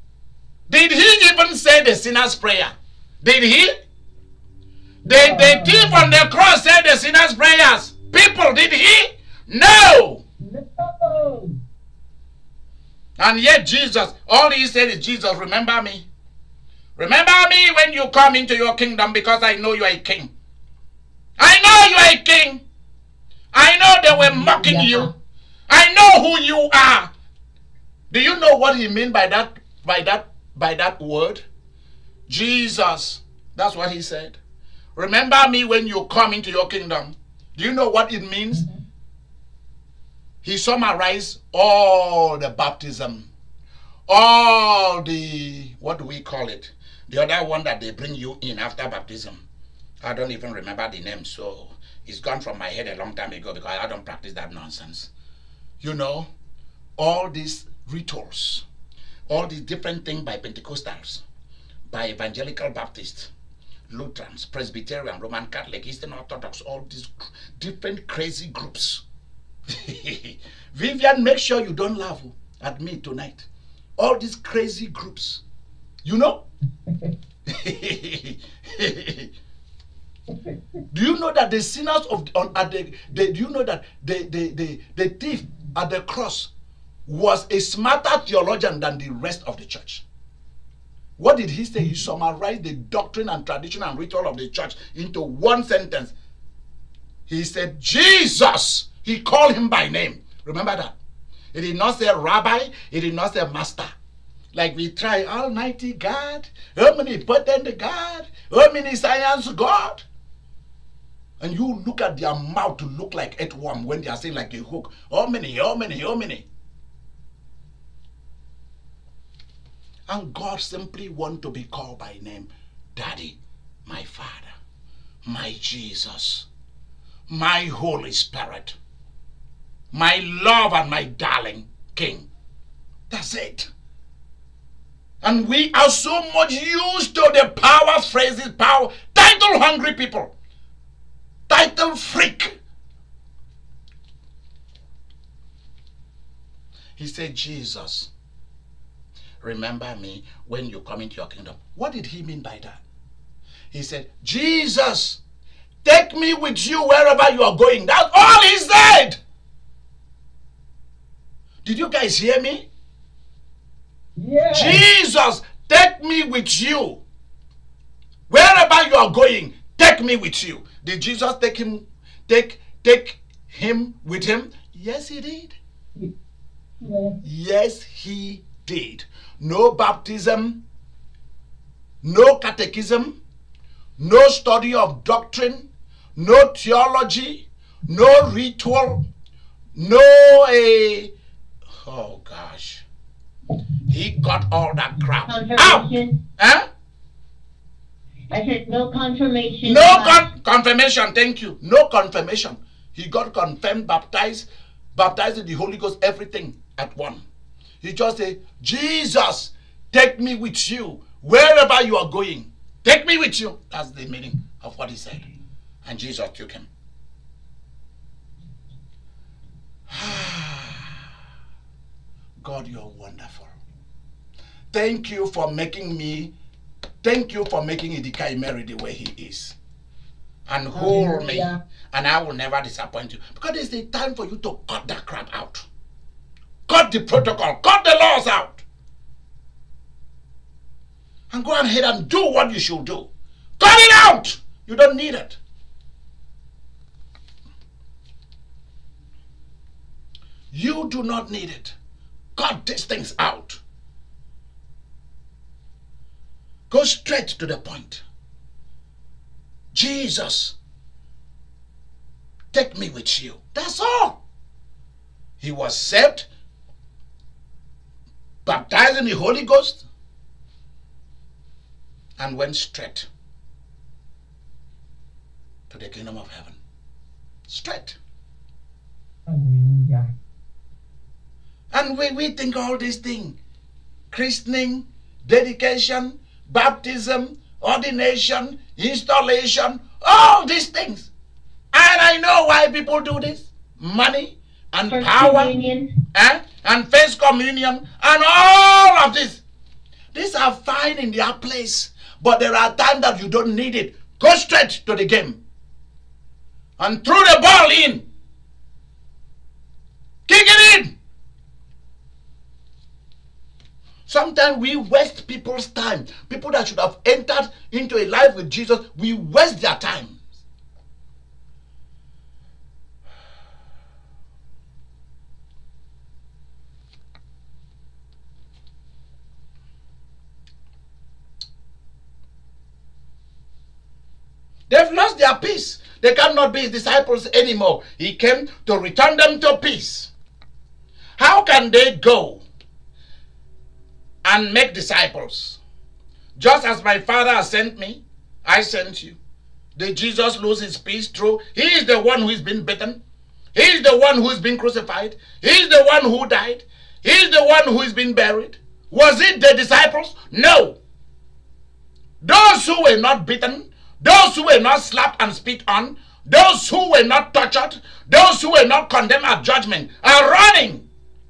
Did he even say the sinner's prayer? Did he? Did the No. thief on the cross say the sinner's prayers? People, did he? No. No. And yet Jesus, all he said is, Jesus, remember me. Remember me when you come into your kingdom because I know you are a king. I know you are a king. I know they were mocking Yeah. you. I know who you are. Do you know what he mean by that by that by that word? Jesus. That's what he said. Remember me when you come into your kingdom. Do you know what it means? He summarized all the baptism, all the, what do we call it? The other one that they bring you in after baptism. I don't even remember the name, so it's gone from my head a long time ago because I don't practice that nonsense. You know, all these rituals, all these different things by Pentecostals, by Evangelical Baptists, Lutherans, Presbyterian, Roman Catholic, Eastern Orthodox, all these different crazy groups. Vivian, make sure you don't laugh oh, at me tonight. All these crazy groups, you know? do you know that the sinners of on, at the, the do you know that the, the the the thief at the cross was a smarter theologian than the rest of the church? What did he say? He summarized the doctrine and tradition and ritual of the church into one sentence. He said, Jesus. He called him by name. Remember that. He did not say rabbi, he did not say master. Like we try Almighty God, omnipotent God, omniscience God. And you look at their mouth to look like earthworm when they are saying like a hook. Omni, omni, omni. And God simply want to be called by name. Daddy, my Father, my Jesus, my Holy Spirit, my love and my darling King. That's it. And we are so much used to the power phrases, power, title hungry people, title freak. He said, Jesus, remember me when you come into your kingdom. What did he mean by that? He said, Jesus, take me with you wherever you are going. That's all he said. Did you guys hear me? Yeah. Jesus, take me with you. Wherever you are going, take me with you. Did Jesus take him take take him with him? Yes, he did. Yeah. Yes, he did. No baptism, no catechism, no study of doctrine, no theology, no ritual, no a oh gosh. He got all that crap out. Huh? Eh? I said no confirmation. No con- confirmation, thank you. No confirmation. He got confirmed, baptized, baptized in the Holy Ghost, everything at one. He just said, Jesus, take me with you wherever you are going. Take me with you. That's the meaning of what he said. And Jesus took him. Ah. God, you're wonderful. thank you for making me, thank you for making Idika Imeri the way he is. And hold me. And I will never disappoint you. Because it's a time for you to cut that crap out. Cut the protocol, cut the laws out. And go ahead and do what you should do. Cut it out! You don't need it. You do not need it. Cut these things out. Go straight to the point. Jesus, take me with you. That's all. He was saved, baptized in the Holy Ghost, and went straight to the kingdom of heaven. Straight. Hallelujah. And we, we think all these things christening, dedication, baptism, ordination, installation, all these things. And I know why people do this money and First power communion. eh? and first communion and all of this. These are fine in their place, but there are times that you don't need it. Go straight to the game and throw the ball in. Kick it in. Sometimes we waste people's time. People that should have entered into a life with Jesus, we waste their time. They've lost their peace. They cannot be his disciples anymore. He came to return them to peace. How can they go and make disciples? Just as my Father has sent me, I sent you. Did Jesus lose his peace through? He is the one who is been beaten. He is the one who is been crucified. He is the one who died. He is the one who is been buried. Was it the disciples? No. Those who were not beaten, those who were not slapped and spit on, those who were not tortured, those who were not condemned at judgment are running.